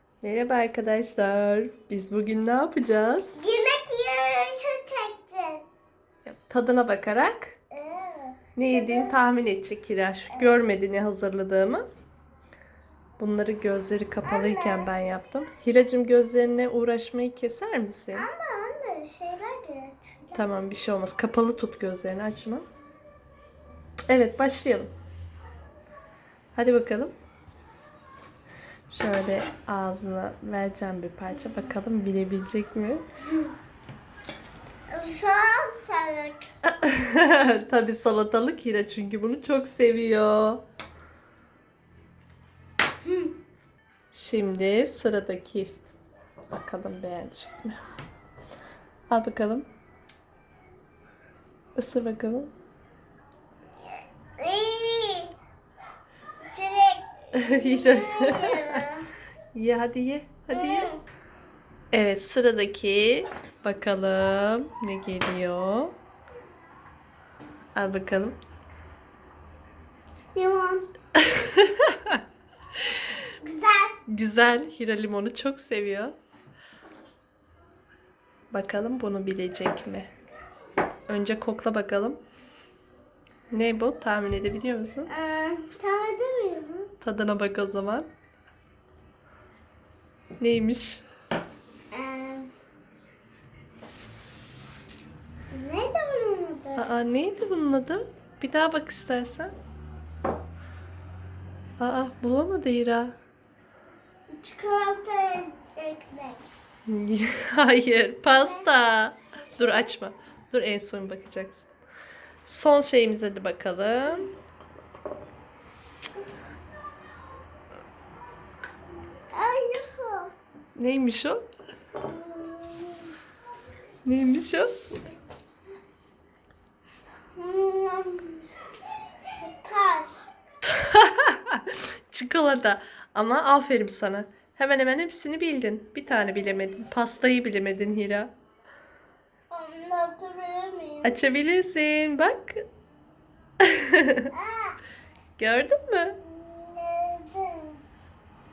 Merhaba arkadaşlar. Biz bugün ne yapacağız? Yemek yarışı çekeceğiz. Tadına bakarak ne yediğini tahmin edecek Kiraş. Görmedi ne hazırladığımı. Bunları gözleri kapalıyken ben yaptım. Hiracım gözlerine uğraşmayı keser misin? ama anne şeyler gerekiyor. Tamam bir şey olmaz. Kapalı tut gözlerini açma. Evet başlayalım. Hadi bakalım. Şöyle ağzına vereceğim bir parça. Bakalım bilebilecek mi? Soğan sarık. Tabii salatalık Hira çünkü bunu çok seviyor. Şimdi sıradaki bakalım beğenecek mi? Al bakalım. Isır bakalım. İyi. Çilek. Hira. ye hadi ye. Hadi ye. Evet sıradaki bakalım ne geliyor. Al bakalım. Limon. Güzel. Güzel. Hira limonu çok seviyor. Bakalım bunu bilecek mi? Önce kokla bakalım. Ne bu? Tahmin edebiliyor musun? Ee, tam edemiyorum. Tadına bak o zaman. Neymiş? Ee, neydi bunun adı? Aa neydi bunun adı? Bir daha bak istersen. Aa bulamadı Hira. Çikolata ekmek. Hayır, pasta. Dur açma. Dur en son bakacaksın. Son şeyimize de bakalım. Neymiş o? Neymiş o? Taş. Çikolata. Ama aferin sana. Hemen hemen hepsini bildin. Bir tane bilemedin. Pastayı bilemedin Hira. Hatırlayamıyorum. Açabilirsin. Bak. Gördün mü? Neden?